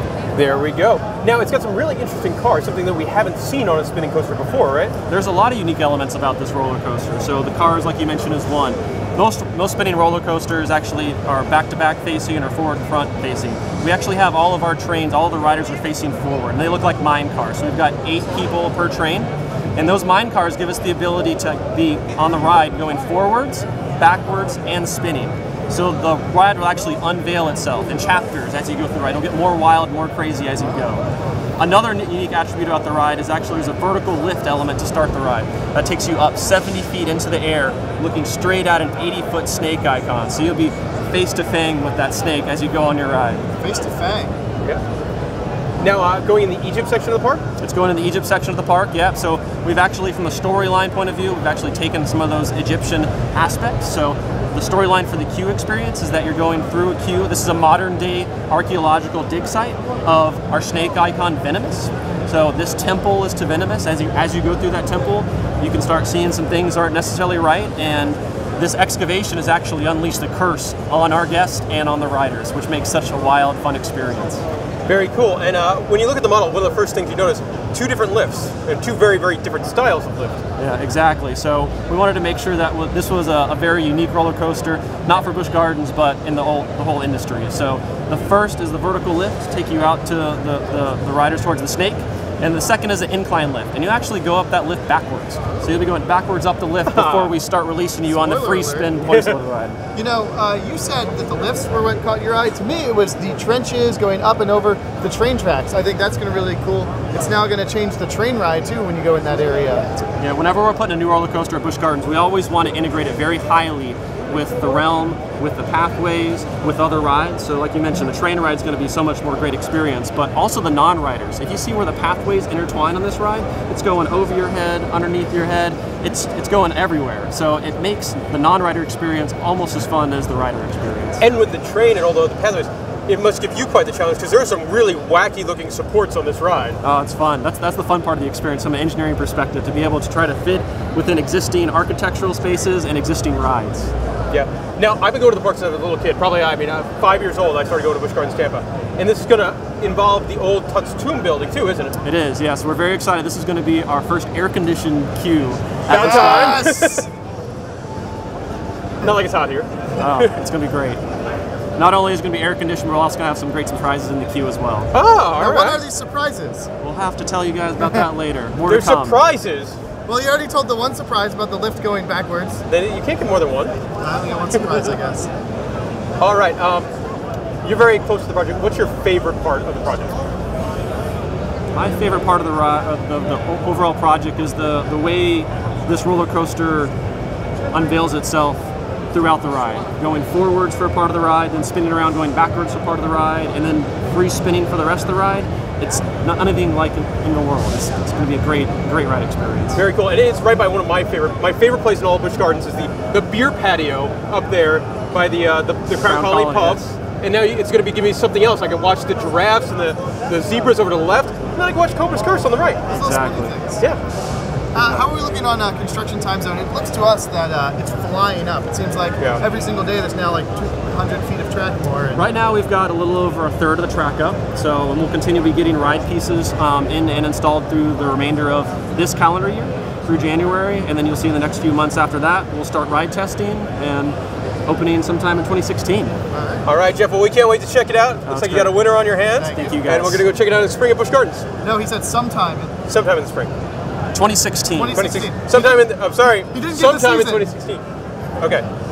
There we go. Now it's got some really interesting cars, something that we haven't seen on a spinning coaster before, right? There's a lot of unique elements about this roller coaster. So the cars, like you mentioned, is one. Most most spinning roller coasters actually are back-to-back facing or forward-front facing. We actually have all of our trains, all the riders are facing forward, and they look like mine cars. So we've got eight people per train, and those mine cars give us the ability to be on the ride going forwards, backwards, and spinning. So the ride will actually unveil itself in chapters as you go through the ride. It'll get more wild, more crazy as you go. Another unique attribute about the ride is actually there's a vertical lift element to start the ride. That takes you up 70 feet into the air, looking straight at an 80 foot snake icon. So you'll be face to fang with that snake as you go on your ride. Face to fang. Yeah. Now, uh, going in the Egypt section of the park? It's going in the Egypt section of the park, yeah. So we've actually, from the storyline point of view, we've actually taken some of those Egyptian aspects. So the storyline for the queue experience is that you're going through a queue. This is a modern day archaeological dig site of our snake icon Venomous. So this temple is to Venomous. As you as you go through that temple, you can start seeing some things aren't necessarily right, and this excavation has actually unleashed the curse on our guests and on the riders, which makes such a wild, fun experience. Very cool. And uh, when you look at the model, one of the first things you notice, two different lifts, and two very, very different styles of lift. Yeah, exactly. So we wanted to make sure that this was a, a very unique roller coaster, not for Busch Gardens, but in the whole, the whole industry. So the first is the vertical lift, take you out to the, the, the riders towards the snake and the second is an incline lift. And you actually go up that lift backwards. So you'll be going backwards up the lift before we start releasing you Spoiler on the free alert. spin voiceover ride. You know, uh, you said that the lifts were what caught your eye. To me, it was the trenches going up and over the train tracks. I think that's going to be really cool. It's now going to change the train ride too when you go in that area. Yeah, whenever we're putting a new roller coaster at Busch Gardens, we always want to integrate it very highly with the realm, with the pathways, with other rides. So like you mentioned, the train ride is going to be so much more great experience, but also the non-riders. If you see where the pathways intertwine on this ride, it's going over your head, underneath your head, it's it's going everywhere. So it makes the non-rider experience almost as fun as the rider experience. And with the train and all the, the pathways, it must give you quite the challenge because there are some really wacky looking supports on this ride. Oh, it's fun. That's that's the fun part of the experience from an engineering perspective to be able to try to fit within existing architectural spaces and existing rides. Yeah. Now, I've been going to the park since I was a little kid. Probably, I mean, I'm five years old. I started going to Busch Gardens Tampa, and this is going to involve the old Tut's Tomb building too, isn't it? It is. Yes, we're very excited. This is going to be our first air-conditioned queue. At the time. Yes! Not like it's hot here. Oh, it's going to be great. Not only is it going to be air conditioned, we're also going to have some great surprises in the queue as well. Oh, all Now, right. what are these surprises? We'll have to tell you guys about that later. More There's to come. surprises. Well, you already told the one surprise about the lift going backwards. Then you can't get more than one. I only got one surprise, I guess. All right. Um, you're very close to the project. What's your favorite part of the project? My favorite part of the, of the, the overall project is the, the way this roller coaster unveils itself throughout the ride. Going forwards for a part of the ride, then spinning around, going backwards for part of the ride, and then free spinning for the rest of the ride. It's not anything like in, in the world. It's, it's going to be a great, great ride experience. Very cool. And it's right by one of my favorite. My favorite place in all of Busch Gardens is the, the beer patio up there by the uh, the, the Crown Crown Colony Colony, pub. yes. And now it's going to be giving me something else. I can watch the giraffes and the, the zebras over to the left, and then I can watch Cobra's Curse on the right. Those little spinny Exactly. Yeah. Uh, how are we looking on uh, construction time zone? It looks to us that uh, it's flying up. It seems like Yeah. every single day there's now like 200 feet of track more. And Right now, we've got a little over a third of the track up, so and we'll continue to be getting ride pieces um, in and installed through the remainder of this calendar year through January, and then you'll see in the next few months after that, we'll start ride testing and opening sometime in 2016. All right, Jeff. Well, we can't wait to check it out. Looks Sounds like you got a winner on your hands. Thank Thank you, guys. And we're going to go check it out in the spring at Busch Gardens, No, he said sometime. in- sometime in the spring. 2016. 2016. 2016. Sometime in. The, I'm sorry. didn't give the sometime in 2016. Okay.